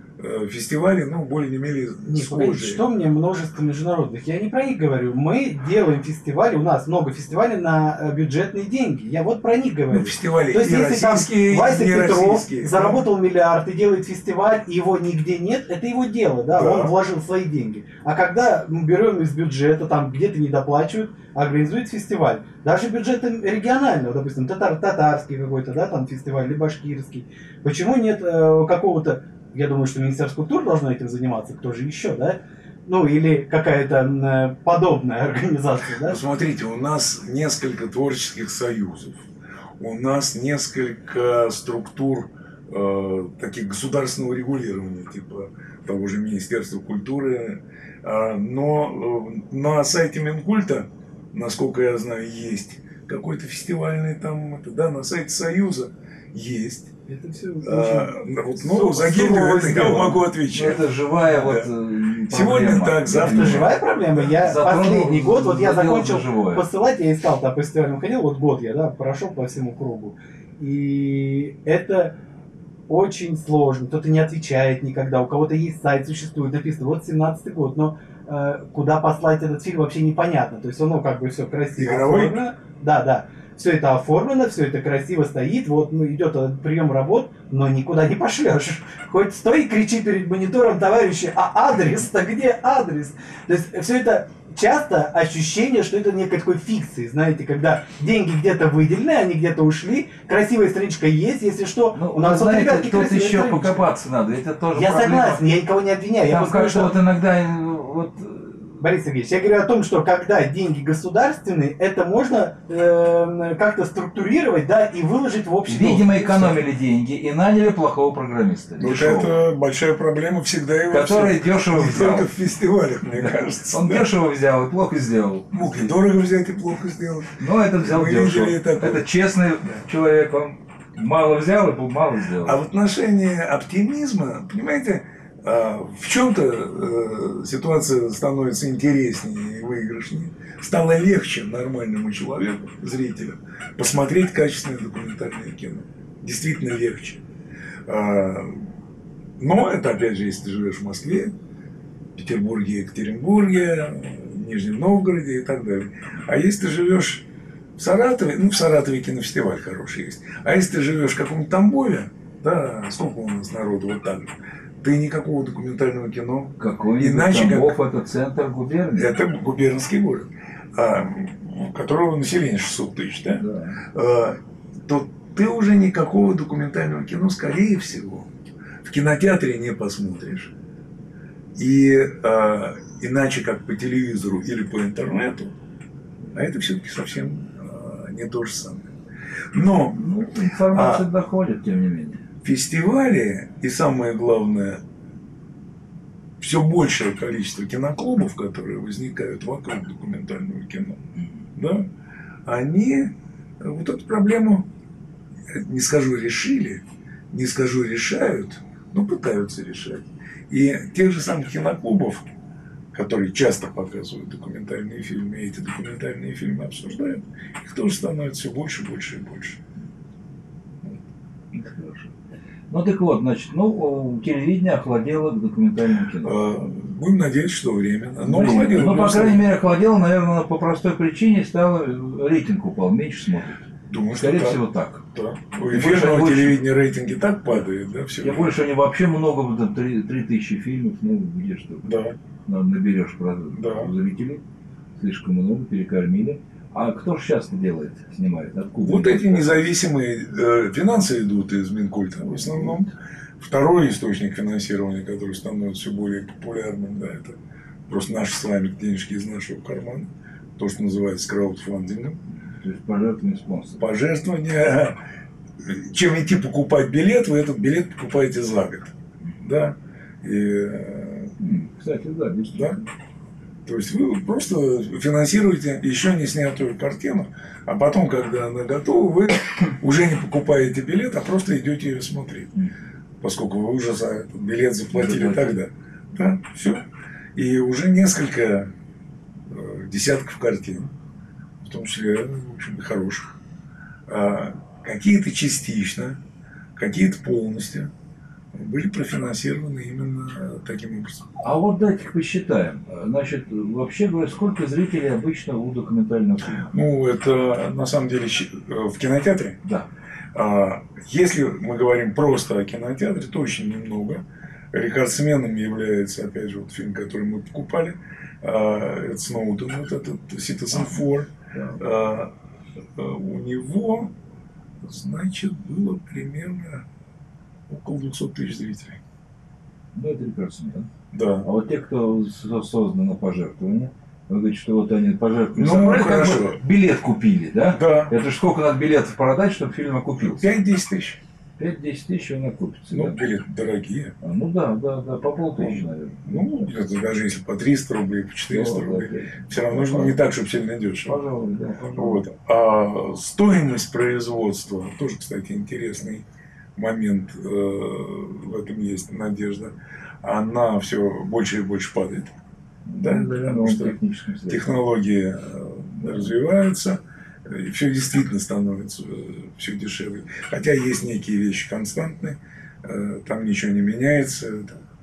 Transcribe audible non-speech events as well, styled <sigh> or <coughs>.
фестивали, ну, более-менее не схожие. Что мне множество международных? Я не про них говорю. Мы делаем фестивали, у нас много фестивалей на э, бюджетные деньги. Я вот про них говорю. Ну, фестивали То есть, и если российские, там Вася Петров российские. заработал миллиард и делает фестиваль, и его нигде нет, это его дело, да, да. он вложил свои деньги. А когда мы берем из бюджета, там где-то не доплачивают, организует фестиваль. Даже бюджет регионального, допустим, татар, татарский какой-то, да, там фестиваль, или башкирский. Почему нет э, какого-то я думаю, что Министерство культуры должно этим заниматься, кто же еще, да? Ну, или какая-то подобная <laughs> организация, да? Смотрите, у нас несколько творческих союзов, у нас несколько структур э, таких государственного регулирования, типа того же Министерства культуры, э, но э, на сайте Минкульта, насколько я знаю, есть какой-то фестивальный там, это, да, на сайте Союза есть это все а, вот, ну, за гильдию это я могу отвечать. Ну, это живая вот э, Сегодня так, завтра живая проблема. Я Затронул, последний год, вот я закончил посылать, я искал, там по фестивалям ходил, вот год я, да, прошел по всему кругу. И это очень сложно. Кто-то не отвечает никогда, у кого-то есть сайт, существует, написано, вот 17 год, но э, куда послать этот фильм вообще непонятно. То есть оно как бы все красиво. Игровой? Да, да все это оформлено, все это красиво стоит, вот ну, идет прием работ, но никуда не пошлешь. Хоть стой и кричи перед монитором, товарищи, а адрес-то где адрес? То есть все это часто ощущение, что это некой такой фикции, знаете, когда деньги где-то выделены, они где-то ушли, красивая страничка есть, если что, ну, у нас вот, знаете, ребятки, тут еще странички. покопаться надо, это тоже Я проблема. согласен, я никого не обвиняю. Там я как-то вот иногда э, вот Борис Сергеевич, я говорю о том, что когда деньги государственные, это можно э, как-то структурировать, да, и выложить в общий Видимо, экономили деньги и наняли плохого программиста. Вот это большая проблема всегда и Который дешево взял. Только в фестивалях, мне кажется. Он дешево взял и плохо сделал. Мог и дорого взять и плохо сделать. Но это взял дешево. Это честный человек, он мало взял и мало сделал. А в отношении оптимизма, понимаете, в чем-то э, ситуация становится интереснее и выигрышнее. Стало легче нормальному человеку, зрителю, посмотреть качественное документальное кино. Действительно легче. А, но это, опять же, если ты живешь в Москве, Петербурге, Екатеринбурге, Нижнем Новгороде и так далее. А если ты живешь в Саратове, ну, в Саратове кинофестиваль хороший есть. А если ты живешь в каком-то Тамбове, да, сколько у нас народу вот так, ты никакого документального кино. Какой Иначе Тамбов как... это центр губернии. Это губернский город, а, которого население 600 тысяч, да? да. А, то ты уже никакого документального кино, скорее всего, в кинотеатре не посмотришь. И а, иначе как по телевизору или по интернету, а это все-таки совсем а, не то же самое. Но ну, информация а, доходит, тем не менее фестивали и самое главное, все большее количество киноклубов, которые возникают вокруг документального кино, да, они вот эту проблему, не скажу решили, не скажу решают, но пытаются решать. И тех же самых киноклубов, которые часто показывают документальные фильмы, и эти документальные фильмы обсуждают, их тоже становится все больше, больше и больше. Ну так вот, значит, ну, телевидение охладело к документальному кино. А, будем надеяться, что временно. Но Время. охладело. Ну, по крайней мере, охладело, наверное, по простой причине стало рейтинг упал, меньше смотрит. Думаю, что Скорее так. всего, так. Да. У эфирного больше- телевидения рейтинги так падают, да, все. Тем больше они вообще много, там, три, три тысячи фильмов, ну, где что, Да. на- наберешь Да. зрителей, слишком много, перекормили. А кто же сейчас делает, снимает? Откуда? Вот эти независимые э, финансы идут из Минкульта в основном. Второй источник финансирования, который становится все более популярным, да, это просто наши с вами денежки из нашего кармана. То, что называется краудфандингом. То есть пожертвование спонсора. Пожертвования. Чем идти покупать билет, вы этот билет покупаете за год. Да. И, э, Кстати, да, действительно. То есть вы просто финансируете еще не снятую картину, а потом, когда она готова, вы <coughs> уже не покупаете билет, а просто идете ее смотреть. Поскольку вы уже за этот билет заплатили тогда. Да, все. И уже несколько э, десятков картин, в том числе, в общем, хороших. А какие-то частично, какие-то полностью были профинансированы именно э, таким образом. А вот давайте посчитаем. Значит, вообще говоря, сколько зрителей обычно у документального фильма? Ну, это на самом деле э, в кинотеатре. Да. А, Если мы говорим просто о кинотеатре, то очень немного. Рекордсменом является, опять же, вот фильм, который мы покупали. а, Это Сноуден, вот этот Citizen Four. да. А, а, У него, значит, было примерно около 200 тысяч зрителей. Ну, это рекордсмен. Да. А вот те, кто со- созданы на пожертвование, вы говорите, что вот они пожертвовали, Ну, собрали, как хорошо. бы билет купили, да? Да. Это ж сколько надо билетов продать, чтобы фильм окупился? 5-10 тысяч. 5-10 тысяч он окупится, Ну, да? билеты дорогие. А, ну да, да, да, по полтысячи, наверное. Ну, это даже если по 300 рублей, по 400 Ну, рублей. да, Все равно же не так, чтобы сильно дешево. Пожалуй, да, пожалуй. Вот. А стоимость производства, тоже, кстати, интересный момент э, в этом есть, Надежда, она все больше и больше падает. Да, Ну, наверное, потому что. Технологии э, развиваются, и все действительно становится все дешевле. Хотя есть некие вещи константные, э, там ничего не меняется.